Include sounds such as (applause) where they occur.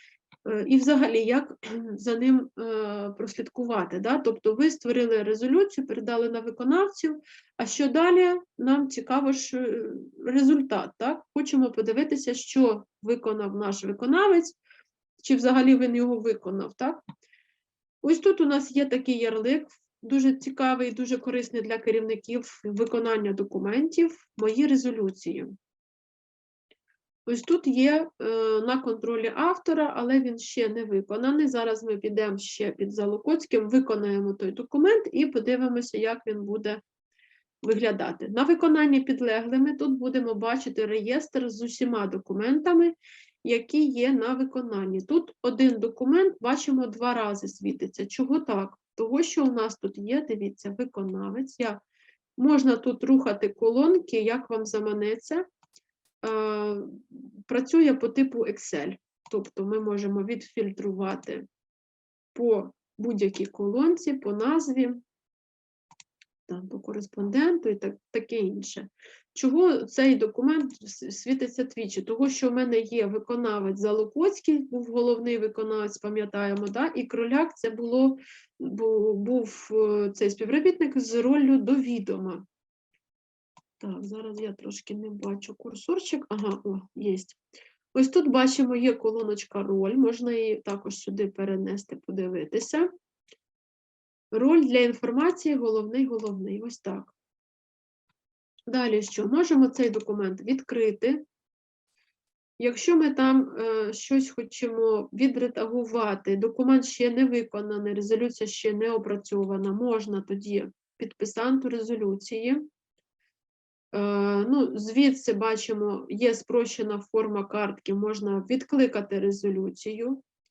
Е, І взагалі, як (clears throat) за ним е, прослідкувати. Да? Тобто ви створили резолюцію, передали на виконавців, а що далі? Нам цікаво ж результат. Так? Хочемо подивитися, що виконав наш виконавець, чи взагалі він його виконав. Так? Ось тут у нас є такий ярлик, дуже цікавий, дуже корисний для керівників виконання документів, мої резолюції. Ось тут є е, на контролі автора, але він ще не виконаний. Зараз ми підемо ще під Залокоцьким, виконаємо той документ і подивимося, як він буде виглядати. На виконання підлеглими тут будемо бачити реєстр з усіма документами, які є на виконанні. Тут один документ, бачимо, два рази світиться. Чого так? Того, що у нас тут є, дивіться, виконавець. Я... Можна тут рухати колонки, як вам заманеться. Е, Працює по типу Excel. Тобто ми можемо відфільтрувати по будь-якій колонці, по назві, там, по кореспонденту і так, таке інше. Чого цей документ світиться двічі? Того, що в мене є виконавець Залокоцький, був головний виконавець, пам'ятаємо, да? і кроляк це було, бу- був е, цей співробітник з роллю до відома. Так, зараз я трошки не бачу курсорчик. Ага, о, є. Ось тут бачимо, є колоночка роль, можна її також сюди перенести, подивитися. Роль для інформації головний, головний. Ось так. Далі що? Можемо цей документ відкрити. Якщо ми там е, щось хочемо відредагувати, документ ще не виконаний, резолюція ще не опрацьована, можна тоді підписанту резолюції. Е, ну, звідси бачимо, є спрощена форма картки, можна відкликати резолюцію.